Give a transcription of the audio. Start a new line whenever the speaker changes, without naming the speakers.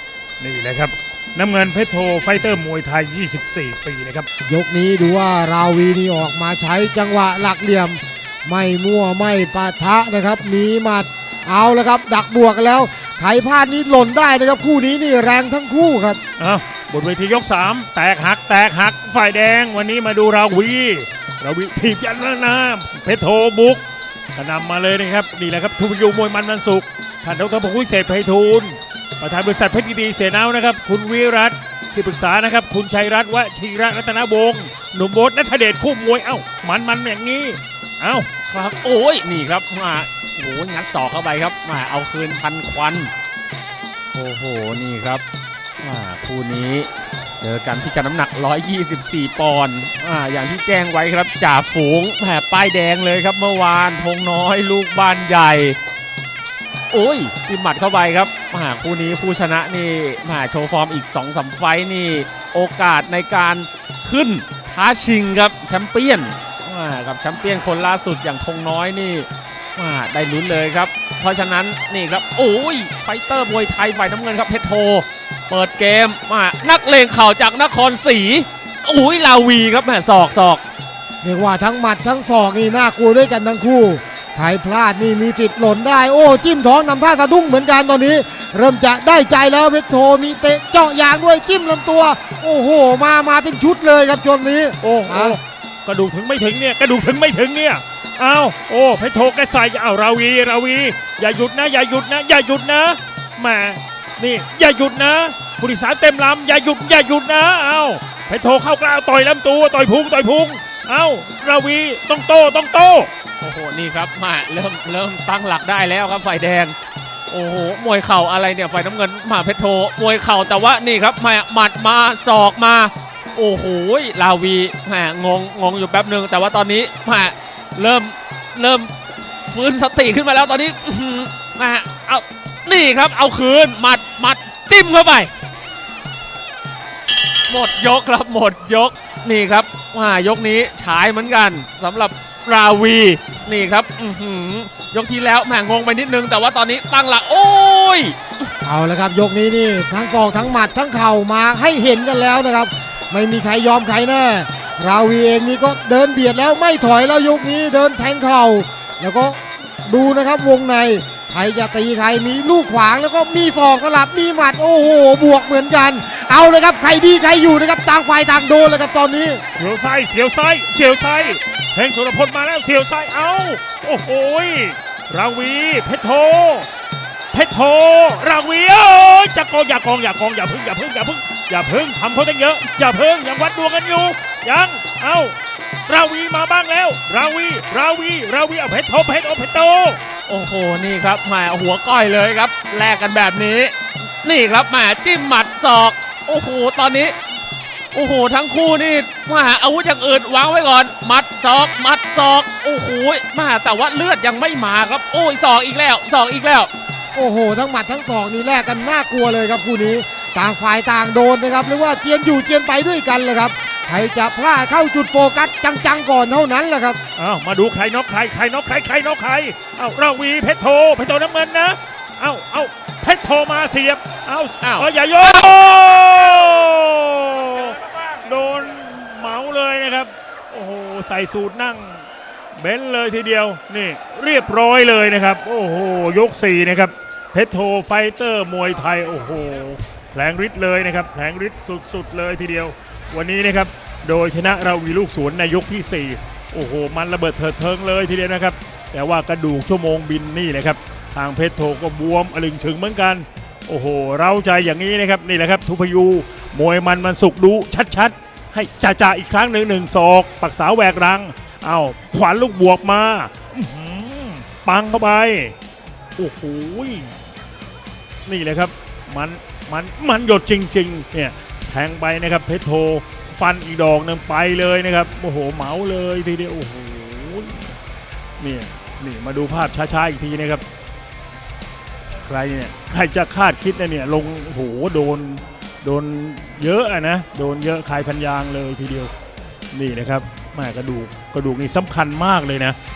นี่แหละครับ น้ำเงินเพชรโทไฟเตอร์มวยไทย 24 ปีนะครับ
ยกนี้ดูว่าราวีนี่ออกมาใช้จังหวะหลักเหลี่ยม ไม่มั่วไม่ปะทะนะครับมีหมัดเอาแล้วครับ ดักบวกกันแล้วไถพลาดนี้หล่นได้นะครับคู่นี้นี่แรงทั้งคู่ครับ
อ้าว บนเวทียก 3 แตกหักแตกหักฝ่ายแดงวันนี้มาดูราวีราวีถีบยันหน้าหน้าเพชรโทบุกกระนำมาเลยนะครับนี่แหละครับทุพยูมวยมันมันสุขท่านดรพงศ์วิเศษไพฑูรย์ประธานบริษัทเพชรดีเสนาวนะครับ คุณวิรัตที่ปรึกษานะครับ คุณชัยรัตน์วชิระรัตนวงศ์หนุ่มโบทนัทเดชคู่มวยเอ้ามันมันอย่างนี้เอ้า
ครับ โอ้ยนี่ครับมาโอ้ยงัดศอกเข้าไปครับมาเอาคืนทันควันโอ้โหนี่ครับ คู่นี้เจอกันพิกัดน้ำหนัก 124 ปอนด์อย่างที่แจ้งไว้ครับจ่าฝูงแหมป้ายแดงเลยครับเมื่อวานธงน้อยลูกบ้านใหญ่ โอ้ยติหมัดเข้าไปครับมาคู่นี้ผู้ชนะนี่มาโชว์ฟอร์มอีก2อสาไฟนี่โอกาสในการขึ้นท้าชิงครับแชมเปี้ยนกับแชมเปี้ยนคนล่าสุดอย่างธงน้อยนี่อ่าได้ลุ้นเลยครับ เพราะฉะนั้นนี่ครับ โอ้ยไฟเตอร์มวยไทยฝ่ายน้ำเงินครับเพชรโท เปิดเกมมานักเลงเข่าจากนครศรีโอ้ยลาวีครับแหมศอกศอก
เรียกว่าทั้งหมัดทั้งศอกนี่น่ากลัวด้วยกันทั้งคู่ใครพลาดนี่มีสิทธิ์หล่นได้โอ้จิ้มท้องนำท่าสะดุ้งเหมือนกันตอนนี้ เริ่มจะได้ใจแล้วเพชรโทมีเตะเจาะยางด้วยจิ้มลำตัว โอ้โห มามาเป็นชุดเลยครับชนนี้
โอ้โห
อะ
กระดูกถึงไม่ถึงเนี่ยกระดูกถึงไม่ถึงเนี่ยเอาโอ้เพชรโทแกใส่เอาราวีราวี อย่าหยุดนะ อย่าหยุดนะ อย่าหยุดนะแหม นี่อย่าหยุดนะผู้ดยสารเต็มลำอย่าหยุดอย่าหยุดนะเอาเพชรโทเข้ากล้าวต่อยลำตัวต่อยพุงต่อยพุงเอาราวีต้องโตต้องโต
โอ้โหนี่ครับมาเริ่มเริ่มตั้งหลักได้แล้วครับฝ่ายแดงโอ้โห มวยเข่าอะไรเนี่ย ฝ่ายน้ำเงินมาเพชรโท มวยเข่าแต่ว่านี่ครับมาหมัดมาศอกมา โอ้โห ลาวีแหมงงงงอยู่แป๊บหนึ่งแต่ว่าตอนนี้แหมเริ่มเริ่มฟื้นสติขึ้นมาแล้วตอนนี้อื้อหือแหมเอา นี่ครับเอาคืนหมัดหมัดจิ้มเข้าไป หมดยกครับหมดยกนี่ครับว่ายกนี้ฉายเหมือนกันสำหรับราวีนี่ครับอือหือยกที่แล้วแหมงงไปนิดนึง แต่ว่าตอนนี้ตั้งหลักโอ้ย
เอาละครับ ยกนี้นี่ทั้งศอกทั้งหมัดทั้งเข่ามาให้เห็นกันแล้วนะครับ ไม่มีใครยอมใครแน่ราวีเองนี่ก็เดินเบียดแล้วไม่ถอยแล้วยกนี้เดินแทงเข่าแล้วก็ดูนะครับวงใน ครจะตีใครมีลูกขวางแล้วก็มีศอกสลับมีหมัดโอ้โหบวกเหมือนกัน เอาเลยครับใครดีใครอยู่นะครับต่างฝ่ายต่างโดนเลยครับตอนนี้
เสียวไส้เสียวไส้เสียวไส้เพลงสุรพลมาแล้วเสียวไส้เอาโอ้โหยราวีเพชรโทเพชรโทราวีเอ้จะกองอย่ากองอย่ากองอย่าพึ่งอย่าพึ่งอย่าพึ่งอย่าพึ่งทำเขาตั้งเยอะอย่าพึ่งยังวัดดวงกันอยู่ยังเอาราวีมาบ้างแล้ว ราวี ราวี ราวีเอาเพชรโทเพชรโอเพชรโต
โอ้โหนี่ครับแหมหัวก้อยเลยครับแลกกันแบบนี้ นี่ครับแหมจิ้มหมัดศอก โอ้โหตอนนี้ โอ้โหทั้งคู่นี่แหมาอาวุธอย่างอื่นวางไว้ก่อนหมัดศอกหมัดศอก โอ้โหแหมาแต่ว่าเลือดยังไม่มาครับ โอ้ยศอกอีกแล้วศอกอีกแล้ว
โอ้โห ทั้งหมัดทั้งศอกนี่แลกกันน่ากลัวเลยครับคู่นี้ต่างฝ่ายต่างโดนนะครับเรียกว่าเจียนอยู่เจียนไปด้วยกันเลยครับ ใครจะพลาดเข้าจุดโฟกัสจังๆก่อนเท่านั้นแหละครับ
เอามาดูใครน็อกใครใครน็อกใครใครน็อกใครเอาราวีเพชรโทเพชรโทน้ำเงินนะเอาเอาเพชรโทมาเสียบเอา
อ้าว
เอออย่าโยนโดนเหมาเลยนะครับ โอ้โหใส่สูตรนั่งเบนซ์เลยทีเดียวนี่เรียบร้อยเลยนะครับ โอ้โหยก4นะครับเพชรโทไฟเตอร์มวยไทยโอ้โหแผลงฤทธิ์เลยนะครับแผลงฤทธิ์สุดๆเลยทีเดียว วันนี้นะครับโดยชนะเราวีลูกสวนในยกที่ 4 โอ้โห มันระเบิดเถิดเทิงเลยทีเดียวนะครับ แต่ว่ากระดูกชั่วโมงบินนี่นะครับ ทางเพชรโทก็บวมอลึงถึงเหมือนกัน โอ้โห เราใจอย่างนี้นะครับ นี่แหละครับ ทุพยูมวยมันมันสุกดูชัดๆ ให้จ่าจ่าอีกครั้งหนึ่งหนึ่งศอกปักษาแหวกรัง เอาขวานลูกบวกมาปังเข้าไป โอ้โหยนี่เลยครับ มันมันมันหยดจริง ๆ เนี่ย ทงไปนะครับเพชรโทฟันอีกดอกหนึ่งไปเลยนะครับโอ้โหเหมาเลยทีเดียวโอ้โหนี่นี่มาดูภาพช้าๆอีกทีนะครับ ใครเนี่ยใครจะคาดคิดนะเนี่ยลงโอ้โหโดนโดนเยอะอะนะโดนเยอะคายพันยางเลยทีเดียวนี่นะครับแม่กระดูกกระดูกนี่สำคัญมากเลยนะ